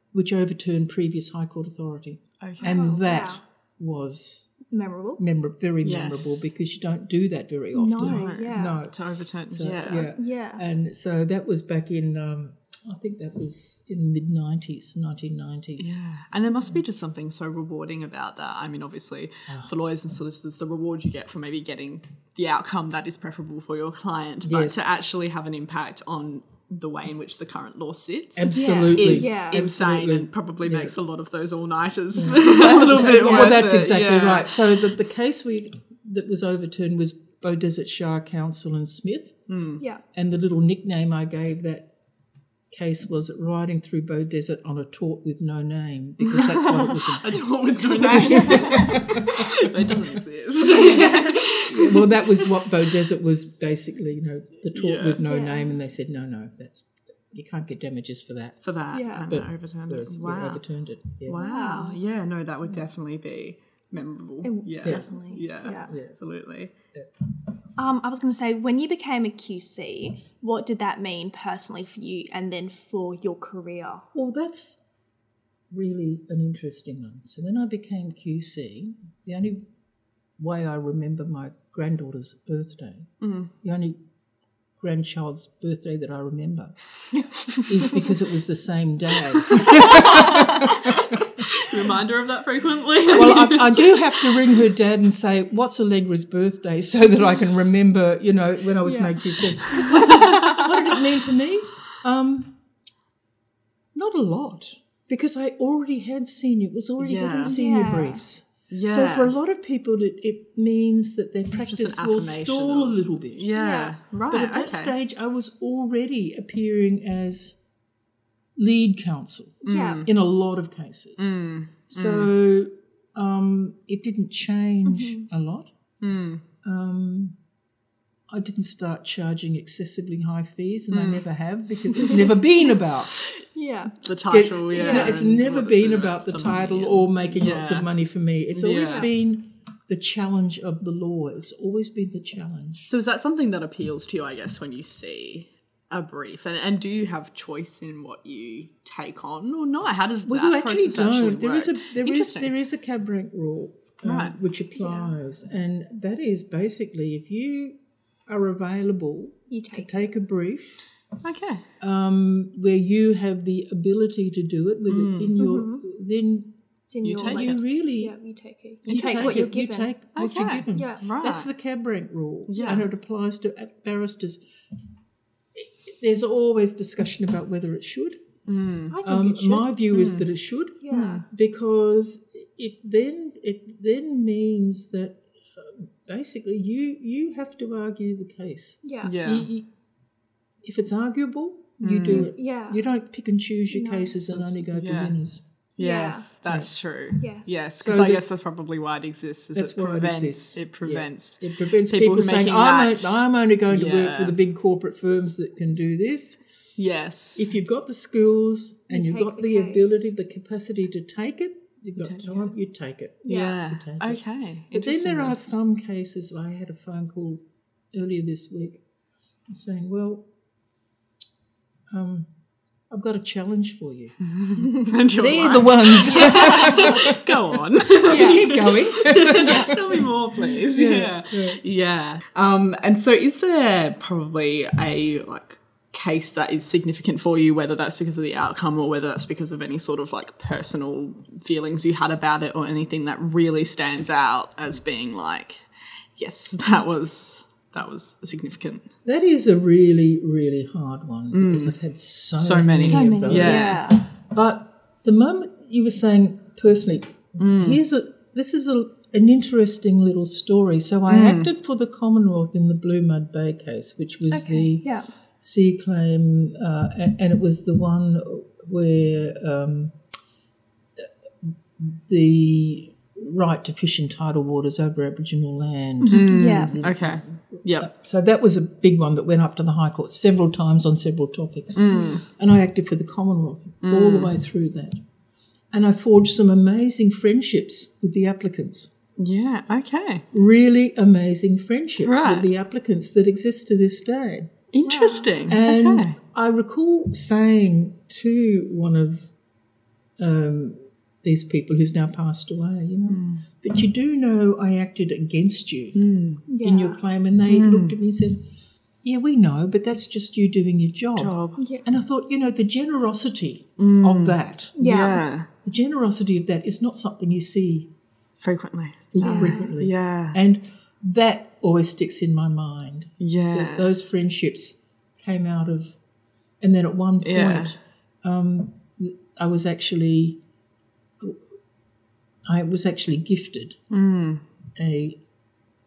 which overturned previous High Court authority, Okay. Oh, and that was memorable. memor- very Yes. memorable because you don't do that very No, often. yeah. no. to overturn. So, yeah. yeah. yeah, Yeah. and so that was back in. Um, I think that was in the mid nineties, nineteen nineties. Yeah. And there must be just something so rewarding about that. I mean, obviously, Ah. for lawyers and solicitors, the reward you get for maybe getting the outcome that is preferable for your client, but Yes. to actually have an impact on the way in which the current law sits. Absolutely, is Yeah. insane Absolutely. and probably Yeah. makes a lot of those all nighters a little bit. Well, worth that's it, exactly yeah. right. So the, the case we that was overturned was Bow Desert Shire Council and Smith. Yeah. And the little nickname I gave that case was riding through Bow Desert on a tort with no name because that's what it was. I don't want to do that. it doesn't exist. well, that was what Bow Desert was basically, you know, the talk Yeah. with no Yeah. name, and they said, no, no, that's you can't get damages for that. for that. Yeah. and But it overturned it. Whereas we Wow. overturned Mm. it. Yeah. Wow. Yeah, no, that would definitely be memorable. It- yeah. definitely, Yeah. yeah. Yeah. Absolutely. Um, I was going to say, when you became a QC, what did that mean personally for you and then for your career? Well, that's really an interesting one. So then I became QC. The only way I remember my granddaughter's birthday, Mm-hmm. the only grandchild's birthday that I remember, is because it was the same day. Reminder of that frequently. Well, I, I do have to ring her dad and say, "What's Allegra's birthday?" so that I can remember. You know, when I was made QC. what did it mean for me? Um, not a lot, because I already had senior was already Yeah. given senior Yeah. briefs. yeah. So for a lot of people, it, it means that their practice an will affirmation stall of- a little bit. yeah. Right. But at that okay. stage, I was already appearing as lead counsel Yeah. in a lot of cases. Mm, So Um, it didn't change Mm-hmm. a lot. Mm. Um, I didn't start charging excessively high fees, and I Mm. never have because it's never been about. Yeah. the title, It- yeah. no, it's and never what been the- about the, money title and- or making lots Yeah. of money for me. It's always Yeah. been the challenge of the law. It's always been the challenge. So is that something that appeals to you, I guess, when you see a brief? And and do you have choice in what you take on or not? How does Well, that you actually process actually don't. There is work? a there is Interesting. there is a cab rank rule um, Right. which applies, and that is basically if you are available You to take take a brief Okay. um, where you have the ability to do it with it in your then It's in You your Mm. Mm-hmm. take like, you really Yeah, you take it. You, take, what it- you're given. You take what you're Okay. given. Yeah. Right. That's the cab rank rule, Yeah. and it applies to uh, barristers. There's always discussion about whether it should. I think Um, it should. Hmm. my view is that it should, Yeah. because it then it then means that um, basically you you have to argue the case. yeah. Hmm. yeah. You- you- if it's arguable, you do it. Yeah. You don't pick and choose your No. cases and only go yeah. for winners. Yeah. Yes, that's true. Yes. Yes, So because I that- guess that's probably why it exists. Is That's it why it prevents exists. it, prevents. It prevents People people, who are saying, making I'm, that- o- I'm only going to work for Yeah. the big corporate firms that can do this. Yes. If you've got the skills and You you've take got the the, case. ability, the capacity to take it, you've got time, you take it. yeah. you take it. Okay. But then Interesting. there are some cases, I had a phone call earlier this week saying, Well, um, I've got a challenge for you. And you're They're like, the ones. Go on. Keep going. Tell me more, please. Yeah. Yeah. Um, and so is there probably a like case that is significant for you, whether that's because of the outcome or whether that's because of any sort of like personal feelings you had about it or anything that really stands out as being like, yes, that was that was significant. That is a really, really hard one because I've had so, Mm. So many. so of many. those. Yeah. Yeah. But the moment you were saying personally, Mm. here's a this is a, an interesting little story. So I Mm. acted for the Commonwealth in the Blue Mud Bay case, which was the Yeah. sea claim, uh, and, and it was the one where um, the right to fish in tidal waters over Aboriginal land. Mm-hmm. Yeah. Okay. Yeah. So that was a big one that went up to the High Court several times on several topics. And I acted for the Commonwealth all the way through that. And I forged some amazing friendships with the applicants. Yeah. Okay. Really amazing friendships Right. with the applicants that exist to this day. Interesting. And okay. I recall saying to one of um, these people who's now passed away, you know, Hmm. but you do know I acted against you in Hmm. your claim. And they looked at me and said, yeah, we know, but that's just you doing your job. Job. Hmm. And I thought, you know, the generosity of that, Yeah. yeah. the generosity of that is not something you see Frequently. frequently. Yeah. And that always sticks in my mind Yeah. that those friendships came out of. And then at one point, Yeah. um, I was actually, I was actually gifted Hmm. a,